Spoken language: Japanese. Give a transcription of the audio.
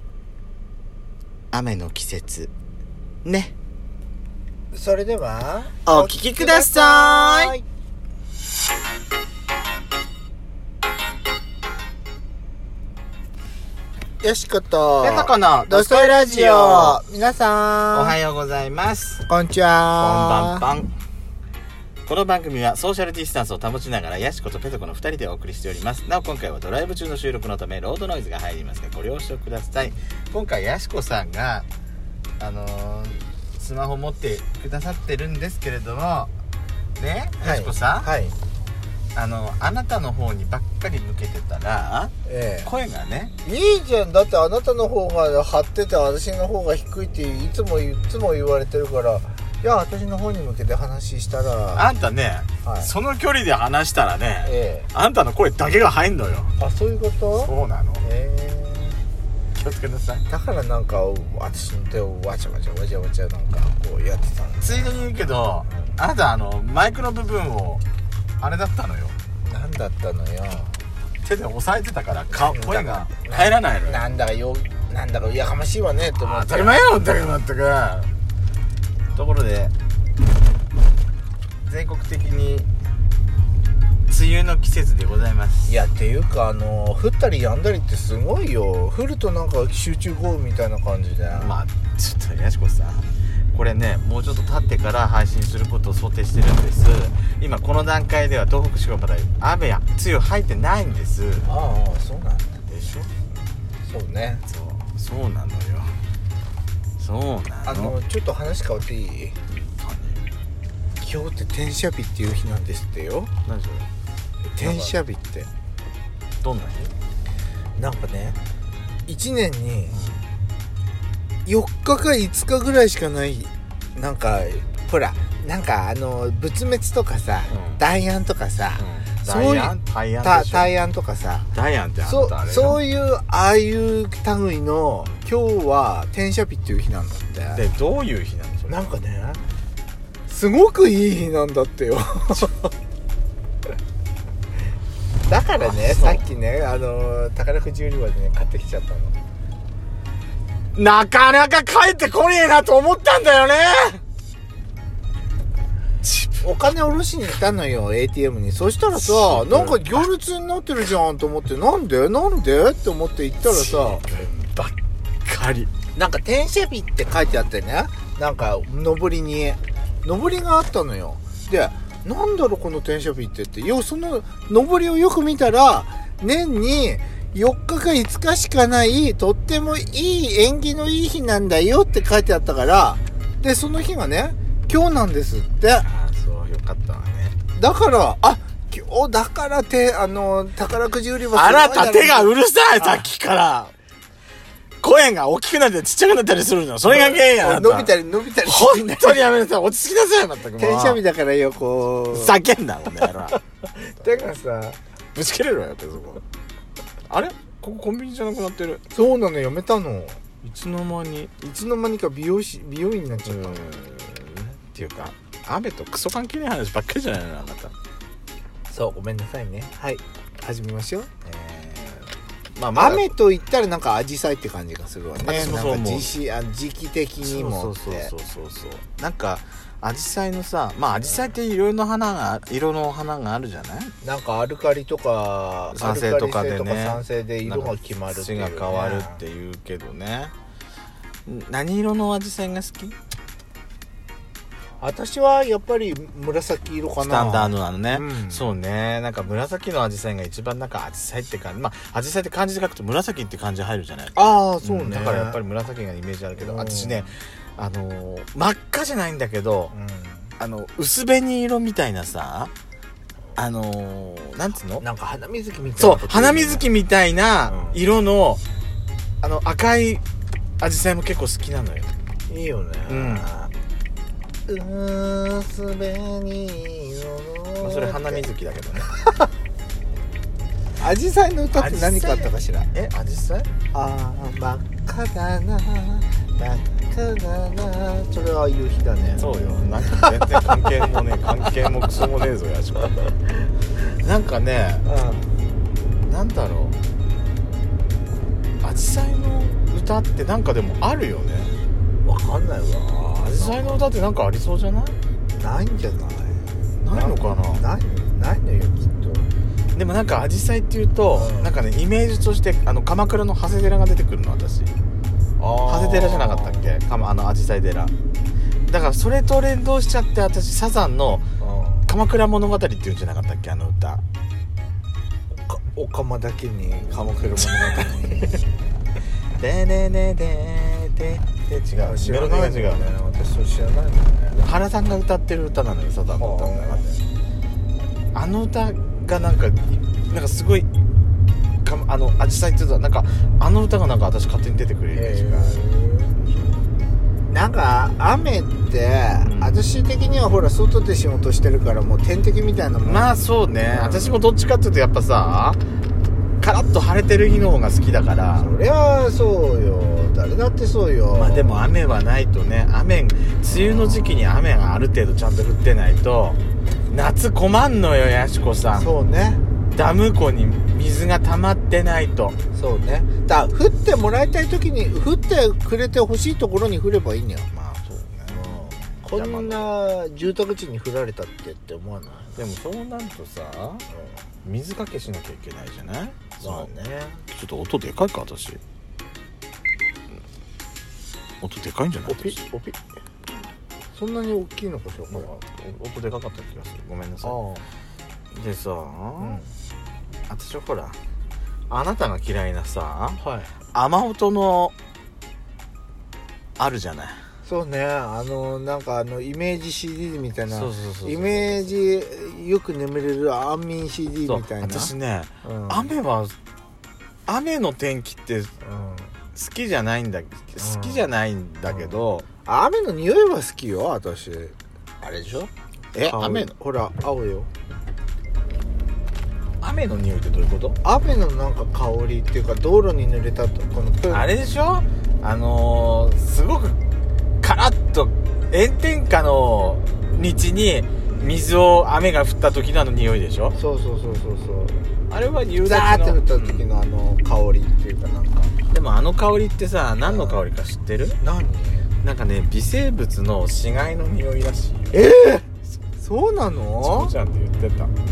雨の季節、ね。それではお聞きくださいよしことペタコのドドススココイイララジジオオ皆おさんはようございます。こんにこんちばはんぱん。この番組はソーシャルディスタンスを保ちながらヤシコとペトコの2人でお送りしておりますなお今回はドライブ中の収録のためロードノイズが入りますがご了承ください今回ヤシコさんがあのースマホ持ってくださってるんですけれどもねヤシコさん、はいあのあなたの方にばっかり向けてたらえ声がねえいいじゃんだってあなたの方が張ってて私の方が低いっていつもいつも言われてるからいや私の方に向けて話したらあんたね、はいその距離で話したらね、えあんたの声だけが入んのよえあそういうことそうなのええ気をつけなさいだからなんか私の手をわちゃわちゃわちゃわちゃなんかこうやってたんですついでに言うけどあなたあのマイクの部分をあれだったのよなんだったのよ手で押さえてたからかなんだ声が入らないのよなんだかよなんだかやかましいわねって思っ当てたり前やろだけどまったくところで全国的に梅雨の季節でございますいやっていうかあの降ったりやんだりってすごいよ降るとなんか集中豪雨みたいな感じでまあちょっとやしこさんこれねもうちょっと経ってから配信することを想定してるんです今この段階では東北地方まだ雨や梅雨入ってないんですでああそうなんだしょそうねそうそうなのよそうなのあのちょっと話変わっていい今日って転写日っていう日なんですってよ何それ転写日ってどんな日なんかね1年に4日か5日ぐらいしかないなんかほらなんかあの仏滅とかさ、うん大安とかさ、そうダいうイアンタイアンたでしょ大安とかさダイアンってあそんうたあれそうういうああいう類の今日は転写日っていう日なんだっでてどういう日なのそれなんかねすごくいい日なんだっ てよだからねあそうさっきねあの宝くじ売り場でね買ってきちゃったのなかなか帰ってこねえなと思ったんだよねお金下ろしに来たのよ ATM にそしたらすごさいなんか行列になってるじゃんと思ってなんでなんでって思って行ったらさ自分ばっかりなんか転写日って書いてあってねなんか上りに上りがあったのよでなんだろうこの転写日ってってよその上りをよく見たら年に4日か5日しかないとってもいい縁起のいい日なんだよって書いてあったからでその日がね今日なんですってああそうよかったわねだからあ今日だからてあの宝くじ売り場あなた手が売うるさいさっきから声が大きくなったりちっちゃくなったりするのそれが原因やあな伸びたりり伸びたり本当にやめなさい落ち着きなさいまったくもう転写日だからよこう叫んだもんねあれはだからさぶち切れるわよってそこあれここコンビニじゃなくなってるそうなのやめたのいつの間にいつの間にか美容師美容院になっちうゃっんた、っていうか雨とクソ関係ない話ばっかりじゃないのあなたそうごめんなさいねはい始めましょうえーまあまだ雨と言ったらなんか紫陽花って感じがするわね私もそう思うなんか時期あ時期的にもってそうそうそうそうそうなんかアジサイのさまあアジサイっていろいろな花が色の花があるじゃないなんかアルカリとか酸性とかでねアルカリ性とか酸性で色が決まるっていう、ね、土が変わるっていうけどねん何色のアジサイが好き私はやっぱり紫色かなスタンダードなのね、うんそうねなんか紫のアジサイが一番なんかアジサイって感じまあアジサイって漢字で書くと紫って漢字入るじゃないああそうね、んだからやっぱり紫がイメージあるけどうん私ねあのー真っ赤じゃないんだけどうあの薄紅色みたいなさあのーなんつうのんなんか花水木みたいなそうこと言よ花ね水木みたいなうん色の、あの赤いアジサイも結構好きなのよいいよねうんうすべに色まのあそれ花水木だけ どねアジサイの歌って何かあったかしらえアジサイああ真っ赤だな真っ赤だなそれは夕日だねそうよなんか全 然関係もね関係もクソもねえぞやしこなんかねうんなんだろうアジサイの歌ってなんかでもあるよねわかんないわアジサイの歌ってなんかありそうじゃないないんじゃないないのかなないないのよきっとでもなんかアジサイっていうと、うんなんかねイメージとしてあの鎌倉の長谷寺が出てくるの私長谷寺じゃなかったっけかまあのアジサイ寺だからそれと連動しちゃって私サザンの「鎌倉物語」っていうんじゃなかったっけあの歌かおかまだけに鎌倉物「でねねででで違語う知メらロディーながいの違うよねね私それ知らないのよね原さんが歌ってる歌なのよサザンの歌の中であの歌がなんかなんかすごいかあのアジサイっていうとなんかあの歌がなんか私勝手に出てくるイメージがあるなんか雨って、うん私的にはほら外で仕事してるからもう天敵みたいなもんまあそうね、うん私もどっちかっていうとやっぱさカラッと晴れてる日の方が好きだからそりゃそうよ誰だってそうよまあでも雨はないとね雨梅雨の時期に雨がある程度ちゃんと降ってないと夏困んのよやしこさんそうねダム湖に水が溜まってないとそうねだから降ってもらいたい時に降ってくれてほしいところに降ればいいんだよまあそうねこんな住宅地に降られたってって思わない、でもそうなんとさ水かけしなきゃいけないじゃないそうねちょっと音でかいか私音でかいんじゃない私おピそんなに大きいのかしらこれは音でかかった気がするごめんなさあいでさ、あうん私はほらあなたが嫌いなさはい雨音のあるじゃないそうねあのなんかあのイメージ CD みたいなそうそうそうそうイメージよく眠れる安眠 CD そうみたいな私ね、うん雨は雨の天気って好うんきじゃないんだ好きじゃないんだけど、雨の匂いは好きよ私あれでしょえ青い雨のほら青よ雨の匂いってどういうこと雨のなんか香りっていうか道路に濡れたとこのプールあれでしょあのー、すごくカラッと炎天下の道に水を雨が降った時のあの匂いでしょそうそうそうそうそうあれは夕ザー立っての降った時のあの香りっていうかなんかでもあの香りってさ何の香りか知ってる何なんかね微生物の死骸の匂いらしいよええそうなのちゃんって言ってた